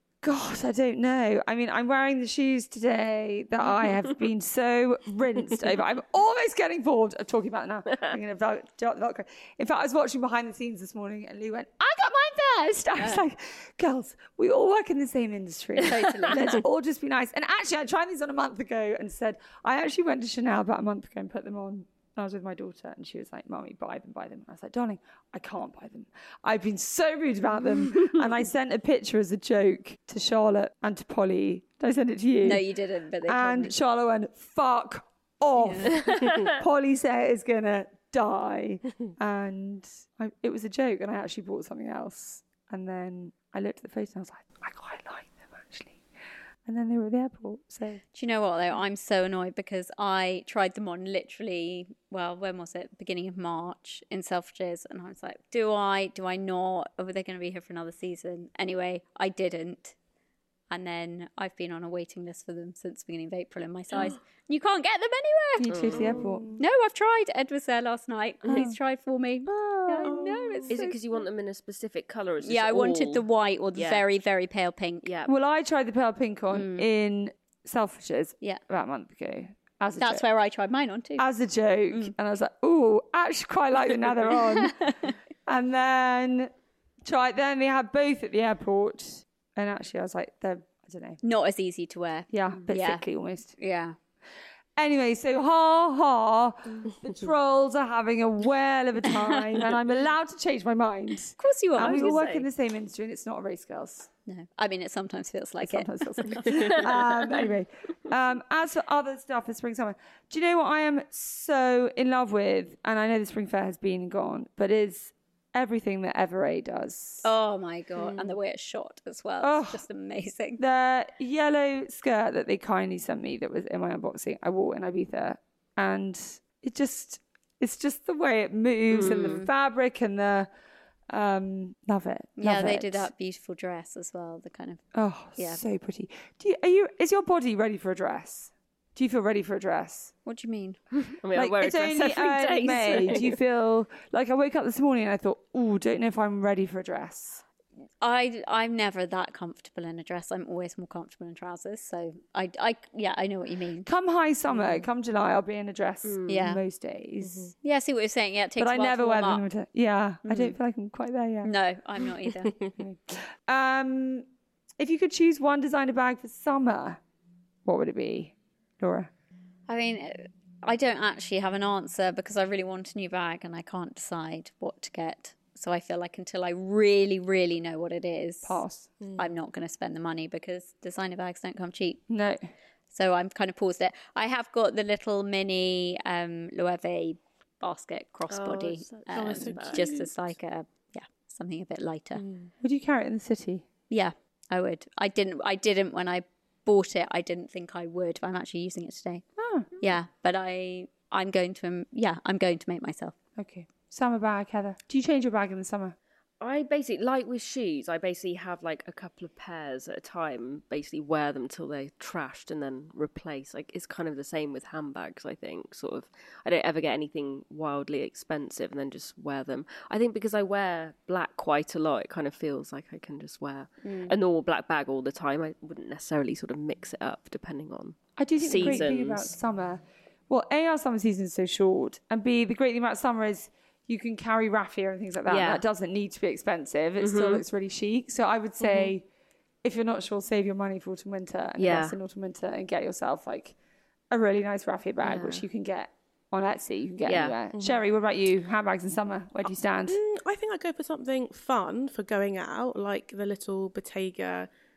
God, I don't know. I mean, I'm wearing the shoes today that I have been so rinsed over. I'm almost getting bored of talking about it now. I'm going to vel- jot the Velcro. In fact, I was watching behind the scenes this morning and Lou went, I got mine first. I was like, girls, we all work in the same industry. Totally. Let's all just be nice. And actually, I tried these on a month ago and said, I actually went to Chanel about a month ago and put them on. I was with my daughter and she was like, Mommy, buy them, buy them. And I was like, Darling, I can't buy them. I've been so rude about them. and I sent a picture as a joke to Charlotte and to Polly. Did I send it to you? No, you didn't. But they And Charlotte went, Fuck off. Polly said is going to die. and I, it was a joke. And I actually bought something else. And then I looked at the photo and I was like, I quite like them actually. And then they were at the airport. So Do you know what though? I'm so annoyed because I tried them on literally, well, when was it? Beginning of March in Selfridges, and I was like, do I? Do I not? Are they going to be here for another season? Anyway, I didn't, and then I've been on a waiting list for them since the beginning of April in my size. you can't get them you Oh. anywhere. two to the airport. No, I've tried. Ed was there last night. He's tried for me. Oh. Yeah, I know. It's Is so- it because you want them in a specific color? yeah, I wanted the white or the Yeah. very, very pale pink. Yeah, Well, I tried the pale pink on in Selfridges Mm. Yeah. about a month ago. As a That's joke. where Mm. I tried mine on too. as a joke, and I was like, "Oh, actually, quite like them now they're on." and then tried. Then they had both at the airport, and actually, I was like, "They're I don't know, Not as easy to wear. yeah, a bit Mm. Yeah. sickly almost." Yeah. Anyway, so ha ha, the trolls are having a whale of a time, and I'm allowed to change my mind. Of course you are. And we all work in the same industry, and it's not a race, girls. No, I mean it sometimes feels like sometimes feels like it. um, anyway, um, as for other stuff for spring summer, do you know what I am so in love with? And I know the spring fair has been and gone, but is everything that Everay does. it. Oh my god! Mm. And the way it's shot as well, it's Oh. just amazing. The yellow skirt that they kindly sent me that was in my unboxing, I wore in Ibiza, and it just it's just the way it moves and Hmm. the fabric and the um love it. yeah, love they it. did that beautiful dress as well. The kind of Oh, Yeah. so pretty. Do you, are you? Is your body ready for a dress? Do you feel ready for a dress? what do you mean? I mean, I wear a dress every early day. May. so- Do you feel like I woke up this morning and I thought, oh, don't know if I'm ready for a dress. I I'm never that comfortable in a dress. I'm always more comfortable in trousers. So I I yeah I know what you mean. Come high summer, come July, I'll be in a dress Yeah. most days. Yeah, I see what you're saying. Yeah, it takes. But a I while never to wear warm them in up. winter. Yeah, I don't feel like I'm quite there yet. No, I'm not either. Um, if you could choose one designer bag for summer, what would it be, Laura? I mean, I don't actually have an answer because I really want a new bag and I can't decide what to get. So I feel like until I really, really know what it is, Pass. I'm not going to spend the money because designer bags don't come cheap. No. So I'm kind of paused it. I have got the little mini um, Loewe basket crossbody, um, just as like a yeah something a bit lighter. Would you carry it in the city? Yeah, I would. I didn't. I didn't when I bought it. I didn't think I would. But I'm actually using it today. Oh, Yeah, but I I'm going to um, yeah I'm going to make myself. okay. Summer bag, Heather. Do you change your bag in the summer? I basically like with shoes. I basically have like a couple of pairs at a time. Basically, wear them till they're trashed and then replace. Like it's kind of the same with handbags. I think sort of. I don't ever get anything wildly expensive and then just wear them. I think because I wear black quite a lot, it kind of feels like I can just wear a normal black bag all the time. I wouldn't necessarily sort of mix it up depending on. I do think the great thing about Seasons. summer, well, A, our summer season is so short, and B, the great thing about summer is you can carry raffia and things like that. Yeah. Mm-hmm. That doesn't need to be expensive. It still looks really chic. So I would say, if you're not sure, save your money for autumn winter and Yeah. invest in autumn winter and get yourself like a really nice raffia bag, which you can get on Etsy. You can get Yeah. Mm-hmm. anywhere. Sherry, what about you? Handbags in summer. Where do you stand? Mm, I think I'd go for something fun for going out, like the little Bottega,